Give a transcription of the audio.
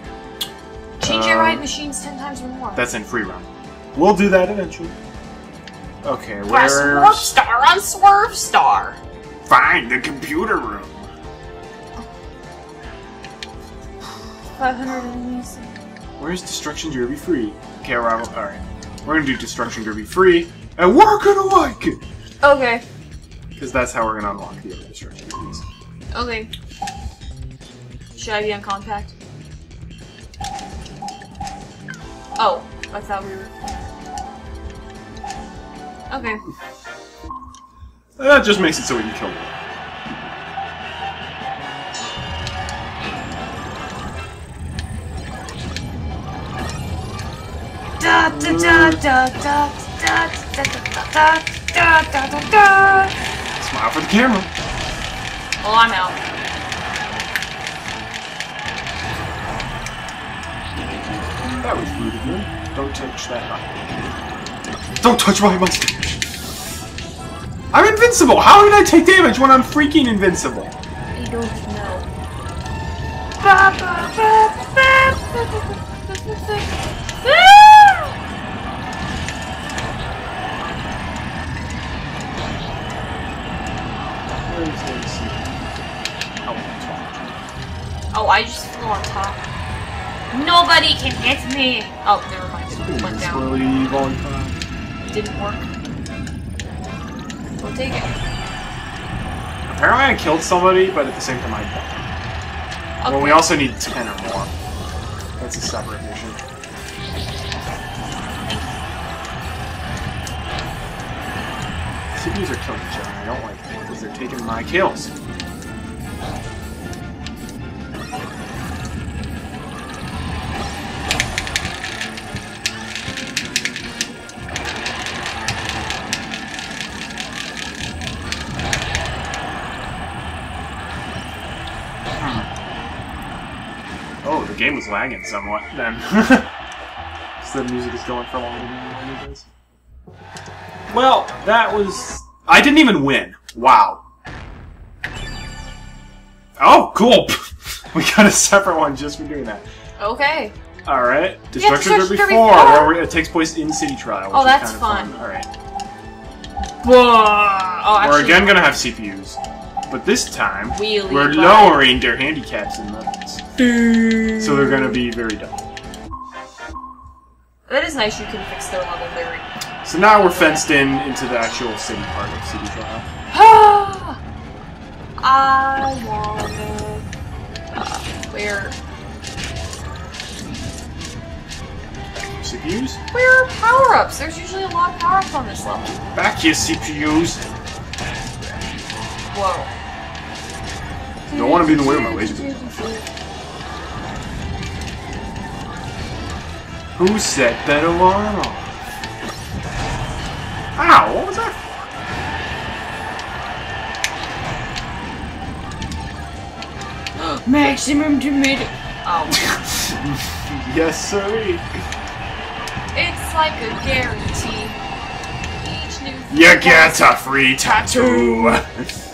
Change your Um, ride machines 10 times or more. that's in free run. We'll do that eventually. Okay, Press Swerve. Star on Swerve Star. Find the computer room. 500 enemies. Where's Destruction Derby free? Okay, arrival. Alright. We're gonna do Destruction Derby free, and we're gonna like it! Okay. Because that's how we're gonna unlock the other Destruction Derbies. Okay. Should I be on contact? Oh, I thought we were. Okay. That just makes it so we can kill them. Da da da da da da da da da da da da. Smile for the camera. Well, I'm out. That was rude of you. Don't touch that. Don't touch my mustache. I'm invincible. How did I take damage when I'm freaking invincible? I don't know. Ba, ba, ba, Oh, I just flew on top. Nobody can hit me! Oh, never mind. It went down. Slowly falling down. Didn't work. We'll take it. Apparently I killed somebody, but at the same time I died. Well, we also need 10 or more. That's a separate mission. CPUs are killing each other. I don't like it because they're taking my kills. The lagging somewhat then. so the music is going for longer than it is. Well, that was. I didn't even win. Wow. Oh, cool. we got a separate one just for doing that. Okay. All right, Destruction Destruction Derby Derby 4, 4. where it takes place in City Trial. Which Oh, is that's kind of fun. All right, Whoa! Oh, actually, we're again gonna have CPUs, but this time Wheelie we're bike. lowering their handicaps and levels, so they're gonna be very dumb. That is nice. You can fix their level very. So now we're fenced in into the actual city part of City Trial. I wanna. Uh, where? CPUs? Where are power ups? There's usually a lot of power ups on this level. Back here, CPUs. Whoa. Don't want to be in the way of my laser beam. Who set that alarm off? Ow, what was that Maximum tomato. Oh. Yes, sir. it's like a guarantee. Each new. You get a free tattoo.